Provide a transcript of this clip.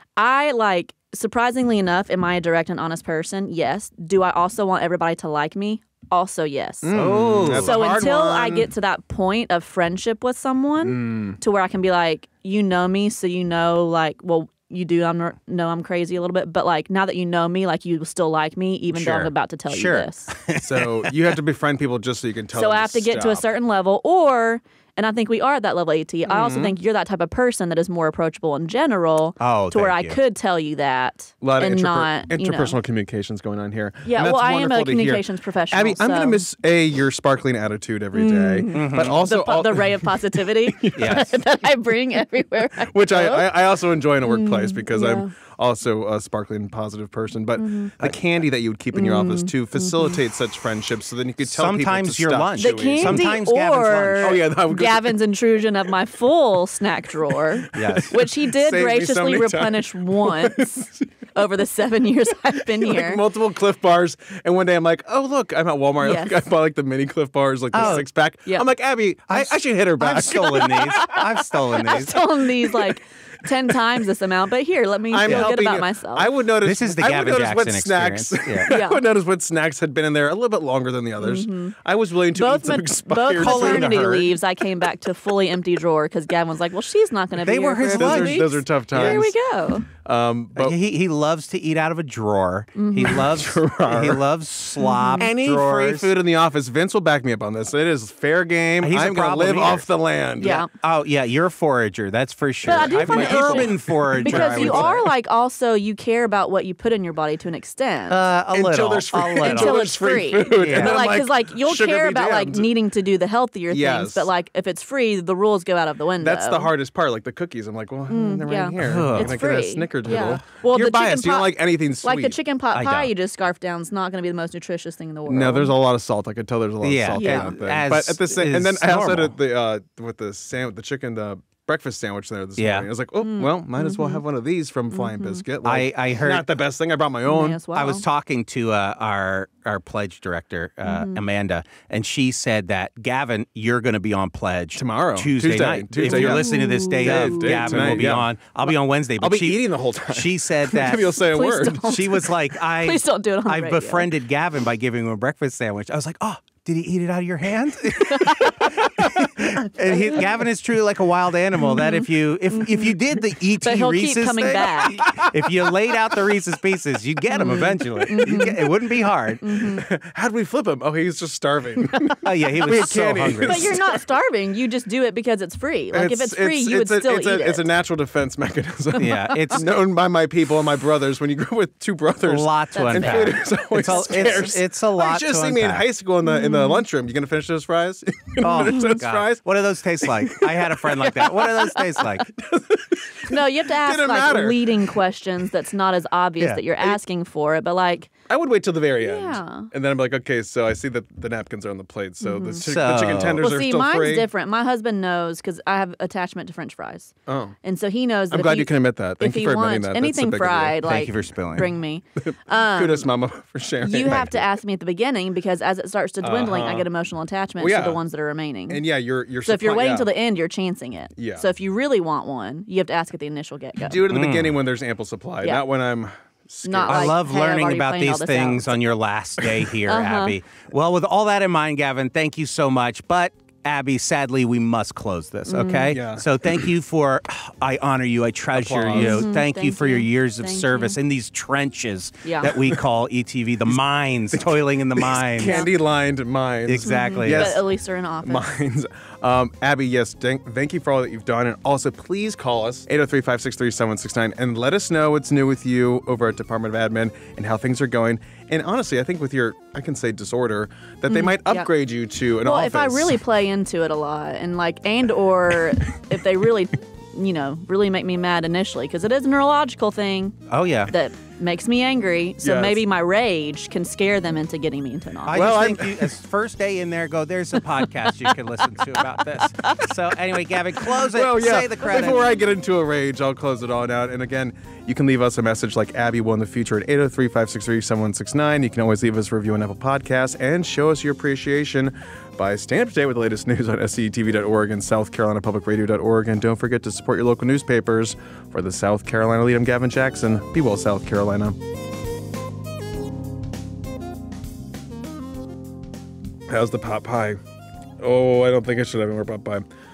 I like, surprisingly enough, am I a direct and honest person? Yes. Do I also want everybody to like me? Also, yes. Oh, That's so a hard until I get to that point of friendship with someone, mm. to where I can be like, you know me, so you know, like, well, you do I'm not- know I'm crazy a little bit, but like now that you know me, like you still like me, even though I'm about to tell Sure. you this. So you have to befriend people just so you can tell. so them I have to get to a certain level, or and I think we are at that level. At I also Mm-hmm. think you're that type of person that is more approachable in general. Oh, to where I could tell you that A lot of and interper- not you know. interpersonal communications going on here. Yeah, And that's well, I am a to hear. communications professional, Abby, I'm going to miss a your sparkling attitude every day, but also the, po- all- the ray of positivity Yes. that I bring everywhere. I which I. I I also enjoy in a workplace because Mm, yeah. I'm also a sparkling positive person. But Mm-hmm. the candy that you would keep in your office to facilitate such friendships, so then you could tell Sometimes people to your stop lunch. the candy Sometimes Gavin's or lunch. Oh, yeah, that would go- Gavin's intrusion of my full snack drawer, Yes. which he did Saved me so graciously times. replenish once over the seven years I've been here. like multiple Clif Bars, and one day I'm like, "Oh look, I'm at Walmart. Yes. I bought like the mini Clif Bars, like the Oh, six pack. yeah. I'm like, Abby, I, I should hit her back. I've stolen these. I've stolen these. I've stolen these like ten times this amount, but here, let me I'm feel good about you. myself. I would notice. This is the I Gavin would notice what Jackson snacks. experience. Yeah. Yeah. I would notice what snacks had been in there a little bit longer than the others. I was willing to both eat some ma- expired both maternity leaves, I came back to fully empty drawer because Gavin was like, "Well, she's not going to be They were his a Those are, those are tough times. Here we go. Um, but he, he loves to eat out of a drawer. Mm-hmm. He loves he loves slop. any drawers. free food in the office, Vince will back me up on this. It is fair game. He's a I'm going to live eater. off the land. Yeah. Oh yeah, you're a forager. That's for sure. But I do I'm find it interesting urban forager. because you are say. like also you care about what you put in your body to an extent. uh, a Until little. there's free, a little. Until it's free. food. Yeah. And but like, because like you'll care be about like needing to do the healthier Yes. things, but like if it's free, the rules go out of the window. That's the hardest part. Like the cookies, I'm like, well, they're yeah. right here. Ugh. I'm It's gonna get a free. snickerdoodle. Yeah. Well, You're the chicken biased. You don't like anything sweet. Like the chicken pot pie you just scarfed down is not going to be the most nutritious thing in the world. No, there's a lot of salt. I could tell there's a lot of salt Yeah. in that thing. But at the same, and then I also normal. did the uh, with the sand, the chicken, the breakfast sandwich there this Yeah. morning. I was like, oh, Mm, well, might as well mm-hmm. have one of these from Flying Biscuit. Like, I, I heard not the best thing. I brought my May own. as well. I was talking to uh, our our pledge director uh, Mm-hmm. Amanda, and she said that Gavin, you're going to be on pledge Tomorrow. Tuesday, Tuesday. night. Tuesday, if you're yeah. listening to this day Day- of, day Gavin tonight, will be yeah. on. I'll be on Wednesday. But I'll be she, eating the whole time. She said that Maybe you'll say a word. don't. she was like, I Please don't do it on the I radio. befriended Gavin by giving him a breakfast sandwich. I was like, oh. Did he eat it out of your hand? and he, Gavin is truly like a wild animal. That if you if if you did the ET But he'll keep Reese's coming thing, back. if you laid out the Reese's pieces, you'd get them eventually. You mm-hmm. get- it wouldn't be hard. Mm-hmm. How'd we flip him? Oh, he's just starving. Oh yeah, he was had so candy. hungry. But you're not starving. You just do it because it's free. Like if it's free, you would a, still it's eat a, it. It's a natural defense mechanism. Yeah, it's known by my people and my brothers. When you grow with two a brothers, lot to That's and unpack. food is always It's a, scarce. it's, it's a lot you just to see me in high school in the in the mm-hmm. lunchroom. You gonna finish those fries? Gonna Oh, finish those God. fries? What do those taste like? I had a friend like that. What do those taste like? no, you have to ask Didn't like matter. leading questions that's not as obvious Yeah. that you're asking for it, but like I would wait till the very end, Yeah. and then I'm like, okay, so I see that the napkins are on the plate, so the, chi- the chicken So- tenders well, are see, still mine's free. different. My husband knows because I have attachment to French fries, Oh, and so he knows. That I'm if glad he- you can admit that. Thank if you he for admitting that. That's anything so big fried, like Thank you for spilling. bring me. Um, Kudos, Mama, for sharing. you have to ask me at the beginning because as it starts to dwindling, I Uh-huh. get emotional attachment Well, to the ones that are remaining. And yeah, you're you're. so if you're waiting yeah. till the end, you're chancing it. Yeah. So if you really want one, you have to ask at the initial get go. do it at the beginning when there's ample supply, Yeah. not when I'm. Scared. Not I like, love hey, learning about these things out. on your last day here, Uh-huh. Abby. Well, with all that in mind, Gavin, thank you so much. But Abby, sadly, we must close this, Mm-hmm. okay? Yeah. So thank you for, I honor you, I treasure Applause. you. Mhm, Thank, you thank for your years of Thank service you. in these trenches Yeah. that we call ETV, the mines, toiling in the mines. candy lined mines. Exactly. Yes. But at least they're in office. Minds. Um, Abby, yes, thank, thank you for all that you've done. And also, please call us, 803 563 7169, and let us know what's new with you over at Department of Admin and how things are going. And honestly, I think with your, I can say disorder, that they might Mm, yeah. upgrade you to an well, office. if I really play into it a lot, and like, and or if they really, you know, really make me mad initially, because it is a neurological thing Oh, yeah. that makes me angry. So Yes. maybe my rage can scare them into getting me into an I office. Well, just I'm- think you, as first day in there, go, there's a podcast you can listen to about this. So anyway, Gavin, close it. well, yeah. Say the credit. Before I get into a rage, I'll close it all out. And again, you can leave us a message like Abby will in the future at 803 563 7169. You can always leave us a review on Apple Podcasts and show us your appreciation by staying up to date with the latest news on SCTV.org and South Carolina SouthCarolinaPublicRadio.org. And don't forget to support your local newspapers. For the South Carolina Lede, I'm Gavin Jackson. Be well, South Carolina. How's the pot pie? Oh, I don't think I should have any more pot pie.